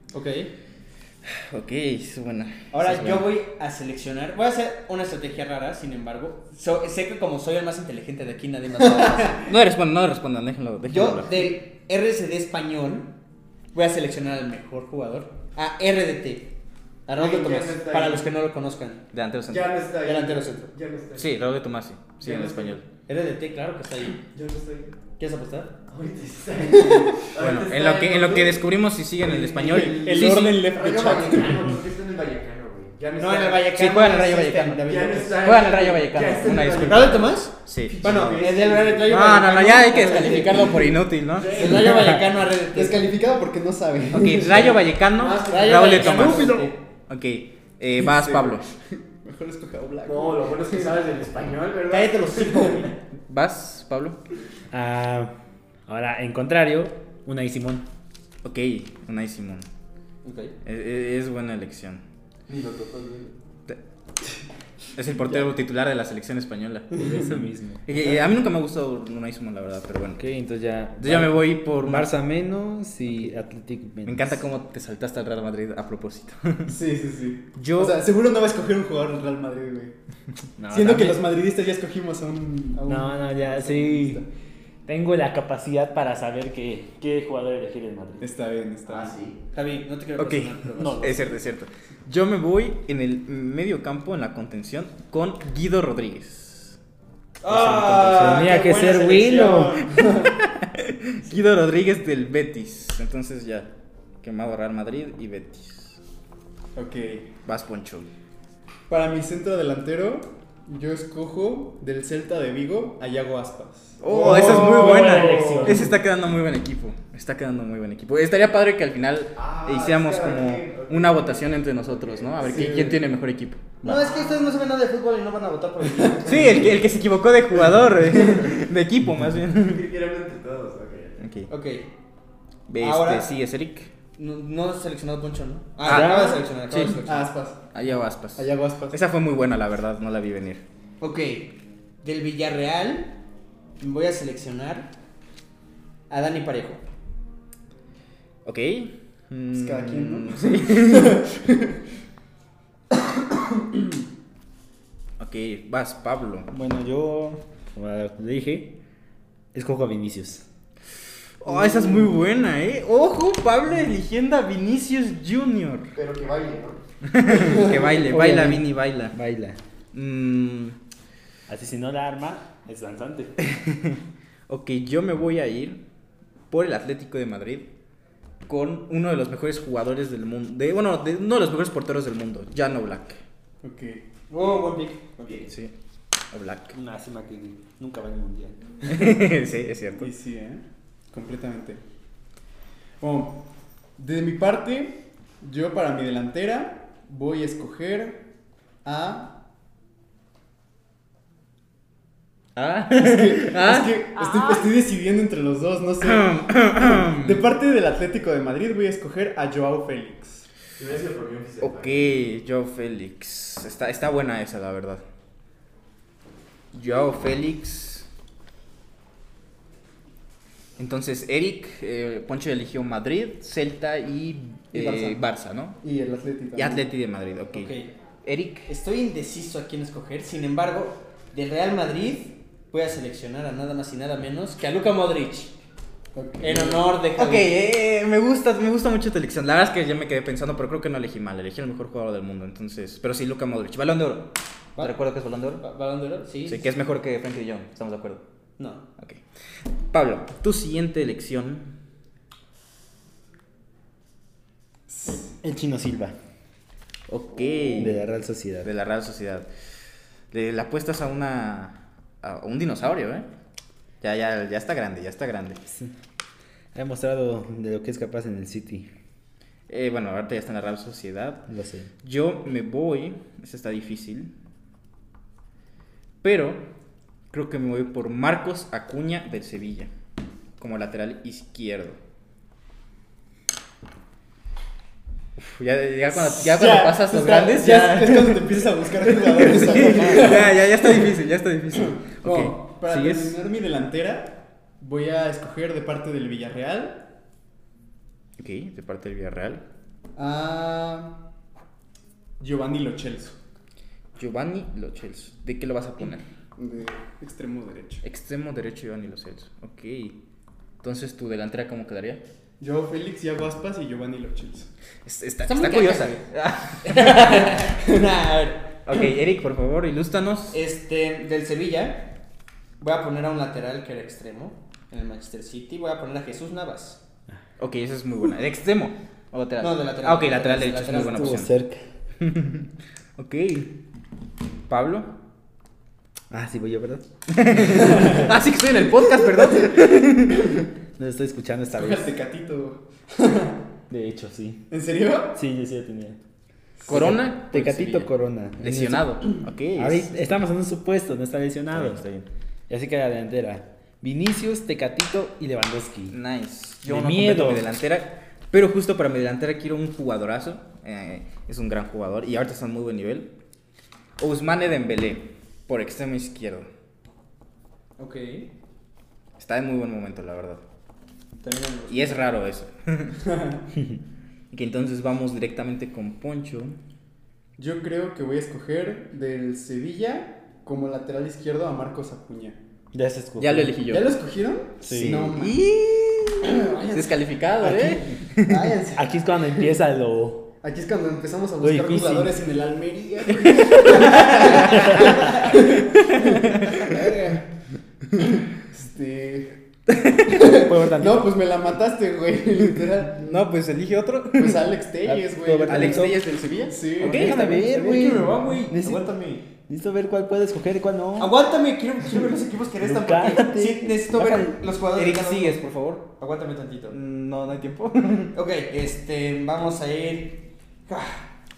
Ok. Ok, es buena. Ahora Esa es yo buena. voy a seleccionar. Voy a hacer una estrategia rara, sin embargo. So- sé que como soy el más inteligente de aquí, nadie más lo va a hacer. No respondan, no respondan, déjenlo. déjenlo Yo hablar. del RCD español voy a seleccionar al mejor jugador. A RDT. A Ronaldo Ya Tomás. no está Para ahí. los que no lo conozcan. Delantero central. Ya no está ahí. Delantero centro. Ya no está ahí. Sí, Raúl de Tomás, sí. Sí, Ya en no español. RDT, claro que está ahí. Ya no está ahí. ¿Quieres apostar? Ahorita está ahí. Bueno, Ahorita en está lo que, en lo que Honduras. descubrimos si siguen el español. El Sí, sí. orden left de Rayo chat. Vallecano, porque está en el Vallecano, güey. Ya no No, está en el ahí. Vallecano. este, Sí, juega en el Rayo no existe, Vallecano. David Ya no López. está ahí. Juega en el Rayo Vallecano, Ya está en una el disculpa. ¿Ronaldo Tomás? Sí. Bueno, el del Rayo No, Vallecano. no, no, ya hay que descalificarlo por inútil, ¿no? El Rayo Vallecano a RDT. Descalificado porque no sabe. Ok, Rayo Vallecano, Ah, Rayo Raúl de Vallecano, Tomás. RDT. Ok, eh, vas Pablo. Mejor escoja a Black. No, lo bueno es que sabes del español, ¿verdad? Cállate los cinco, güey. Vas, Pablo. Ah, ahora, en contrario, Unai Simón. Ok, Unai Simón. E- e- Es, buena elección. Ni lo tocó, güey. Es el portero titular de la selección española. Eso mismo. Y- y a mí nunca me ha gustado Unai Simón, la verdad, pero bueno. Ok, entonces ya. Yo ya me voy por un- Barça menos y Athletic menos. Me encanta cómo te saltaste al Real Madrid a propósito. Sí, sí, sí. Yo- O sea, seguro no va a escoger un jugador del Real Madrid, güey. No, Siendo que también- los madridistas ya escogimos a un. a un- No, no, ya, sí. Tengo la capacidad para saber qué, qué jugador elegir en Madrid. Está bien, está Ah, bien. sí. Javi, no te quiero ok, presionar, pero vas. No. es cierto, es cierto. Yo me voy en el medio campo, en la contención, con Guido Rodríguez. Pues, Ah, Tenía qué que buena ser selección. Guido Rodríguez del Betis. Entonces ya, quemado Real Madrid y Betis. Ok. Vas, Poncho. Para mi centro delantero, yo escojo del Celta de Vigo a Yago Aspas. Oh, esa es muy buena buena. elección. Ese está quedando muy buen equipo. Está quedando muy buen equipo. Estaría padre que al final Ah, hiciéramos está como bien, ok. una votación entre nosotros, ¿no? A ver Sí. quién- quién tiene mejor equipo. No, es que ustedes no saben nada de fútbol y no van a votar por mí. Sí, el, que- el que se equivocó de jugador, eh, de equipo más bien. Eran entre todos, ok. Ok. Ok. Ve, Ahora- Este, sí, es Eric. No, no has seleccionado Poncho, ¿no? Ah, Ah, acaba ya. de seleccionar, acaba de Sí. seleccionar. A Aspas. Allá vas, Paz. A Yago Aspas. Esa fue muy buena, la verdad, no la vi venir. Ok. Del Villarreal voy a seleccionar a Dani Parejo. Ok. Pues cada quien, Mm, ¿no? Sí. ok, vas, Pablo. Bueno, yo, como dije, escojo a Vinicius. Oh, esa es muy buena, ¿eh? Ojo, Pablo eligiendo a Vinicius Jr. Pero que baile, ¿no? que baile, baila, Obviamente. Vini, baila. Baila. Mm, Así si no la arma, es danzante. ok, yo me voy a ir por el Atlético de Madrid con uno de los mejores jugadores del mundo. De, bueno, de uno de los mejores porteros del mundo, Jan Oblak. Ok. Oh, buen pick. buen pick. Sí, Oblak. Una lástima que nunca va al mundial. sí, es cierto. Y sí, ¿eh? Completamente. Bueno, de mi parte, yo para mi delantera voy a escoger a... Ah, Es que, es que estoy, estoy decidiendo entre los dos, no sé. De parte del Atlético de Madrid voy a escoger a Joao Félix. Si hubiera sido por mí, oficial. ok, Joe Félix. Está, está buena esa, la verdad. Joe Félix. Entonces, Eric, eh, Poncho eligió Madrid, Celta y, Y eh, Barça. ¿no? Y el Atlético. Y Atleti de Madrid, ok. Ok. Eric, Estoy indeciso a quién escoger. Sin embargo, del Real Madrid voy a seleccionar a nada más y nada menos que a Luka Modric. En honor de Javi. Ok, eh, me gusta, me gusta mucho tu elección. La verdad es que ya me quedé pensando, pero creo que no elegí mal. Elegí el mejor jugador del mundo, entonces. Pero sí, Luka Modric. Balón de oro. ¿Te Va. recuerdas que es balón de oro? ¿Ba- ¿Balón de oro? Sí. Sí, que es mejor que Frankie de Jong, estamos de acuerdo. No. Ok. Pablo, tu siguiente elección. El chino Silva, Ok. de la Real Sociedad. De la Real Sociedad. Le la apuestas a una. a un dinosaurio, ¿eh? Ya, ya, ya está grande, ya está grande. Ha demostrado de lo que es capaz en el City. Eh, bueno, ahorita ya está en la Real Sociedad. Lo sé. Yo me voy. Esa está difícil. Pero creo que me voy por Marcos Acuña del Sevilla. Como lateral izquierdo. Uf, ya, ya cuando, ya cuando pasas los grandes, ya. ya es cuando te empiezas a buscar jugadores. Sí, ya, ya, ya está difícil, ya está difícil. Ok, Bueno, para ¿sigues? terminar mi delantera, voy a escoger de parte del Villarreal Ok, de parte del Villarreal. a Giovanni Lo Celso, Giovanni Lo Celso. ¿De qué lo vas a poner? de extremo derecho. Extremo derecho Giovanni Lo Celso. Ok. Entonces, ¿tu delantera cómo quedaría? Joao Félix, Iago Aspas y Giovanni Lo Celso. Es- Está, Está está, muy curiosa. Nah, a ver. ok, Eric, por favor, ilústanos. Este, del Sevilla, voy a poner a un lateral que era extremo en el Manchester City. Voy a poner a Jesús Navas. Ok, esa es muy buena. ¿De extremo o lateral? No, de lateral. Ah, ok, lateral De derecho es muy lateral buena estuvo opción. cerca. Ok. Pablo. Ah, sí, voy yo, ¿verdad? Ah, sí, que estoy en el podcast, perdón. No lo estoy escuchando esta Escoge al vez. Tecatito. De hecho, sí. ¿En serio? Sí, yo sí lo tenía. Corona. por el Tecatito Sevilla. Corona. Lesionado. Ok. es- Ahorita estamos en un supuesto, no está lesionado. Está bien, está Y así que la delantera. Vinicius, Tecatito y Lewandowski. Nice. De Yo no miedo. miedo. mi delantera. Pero justo para mi delantera quiero un jugadorazo. eh, es un gran jugador y ahorita está en muy buen nivel. Ousmane Dembélé por extremo izquierdo. Ok. Está en muy buen momento, la verdad. También Y es raro eso. que entonces vamos directamente con Poncho. Yo creo que voy a escoger del Sevilla como lateral izquierdo a Marcos Acuña. Ya se escuchó. Ya lo elegí yo. ¿Ya lo escogieron? Sí. No, man. Y- Descalificado, ¿eh? Váyanse. Aquí es cuando empieza lo. Aquí es cuando empezamos a Lo buscar difícil. jugadores en el Almería. güey. este... Puedo ver tantito. No, pues me la mataste, güey. Literal. No, pues elige otro. Pues Alex Telles, güey. Alex Telles del Sevilla. Sí. Ok, Déjame está bien, ver, está bien. güey. que me va, güey. Necesito- Aguántame. Listo, ver cuál puede escoger y cuál no. Aguántame, quiero, quiero ver los equipos que restan porque Cállate. sí, necesito ver Bájale. los jugadores. de Erika, cada uno. sigues, por favor. Aguántame tantito. No, no hay tiempo. Ok, este, vamos a ir. Ah.